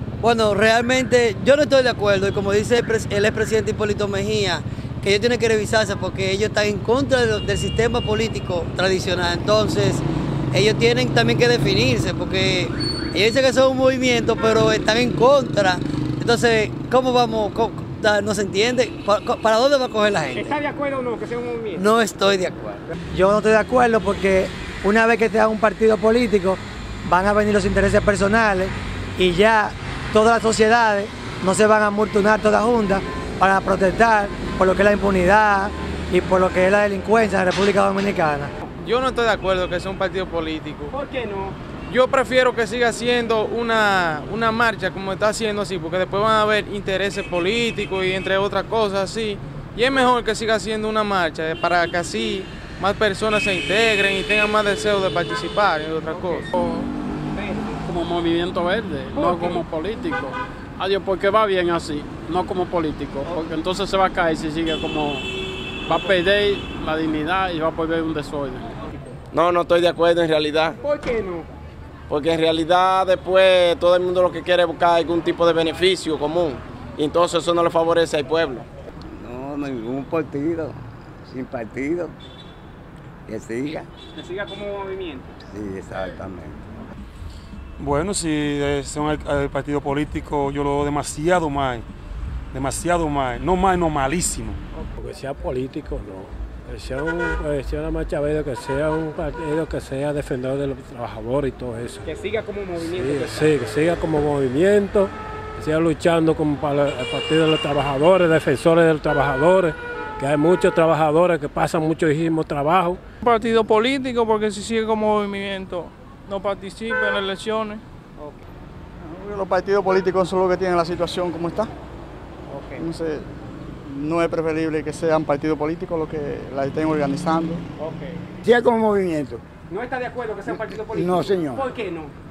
Bueno, realmente yo no estoy de acuerdo y como dice el, pres- el expresidente Hipólito Mejía, que ellos tienen que revisarse porque ellos están en contra de lo- del sistema político tradicional. Entonces, ellos tienen también que definirse porque ellos dicen que son un movimiento, pero están en contra. Entonces, ¿cómo vamos? ¿Cómo- da- no se entiende. ¿Pa- ¿Para dónde va a coger la gente? ¿Está de acuerdo o no que sea un movimiento? No estoy de acuerdo. Yo no estoy de acuerdo porque una vez que te da un partido político, van a venir los intereses personales y ya todas las sociedades no se van a multunar todas juntas para protestar por lo que es la impunidad y por lo que es la delincuencia en la República Dominicana. Yo no estoy de acuerdo que sea un partido político. ¿Por qué no? Yo prefiero que siga siendo una, una marcha como está haciendo así, porque después van a haber intereses políticos y entre otras cosas así. Y es mejor que siga siendo una marcha para que así más personas se integren y tengan más deseo de participar y otras cosas. como movimiento verde, ¿Por no como político. Adiós, porque va bien así, no como político, porque entonces se va a caer si sigue como, va a perder la dignidad y va a volver un desorden. No, no estoy de acuerdo en realidad, ¿Por qué no? porque en realidad después todo el mundo lo que quiere es buscar algún tipo de beneficio común y entonces eso no le favorece al pueblo. No, ningún partido, sin partido. Que siga. Que siga como movimiento. Sí, exactamente. Bueno, si es un eh, partido político, yo lo veo demasiado mal, demasiado mal, no mal, no malísimo. Porque sea político, no. Que sea, un, que sea una marcha verde, que sea un partido que sea defensor de los trabajadores y todo eso. Que siga como movimiento. Sí, que sí, que siga como movimiento, que siga luchando como para el partido de los trabajadores, defensores de los trabajadores, que hay muchos trabajadores que pasan muchísimo trabajo. Un partido político porque si sigue como movimiento no participa en las elecciones. Los partidos políticos son los que tienen la situación como está. Entonces, no es preferible que sean partidos políticos los que la estén organizando. Ok. Sea como movimiento. ¿No está de acuerdo que sea un partido político? No, señor. ¿Por qué no?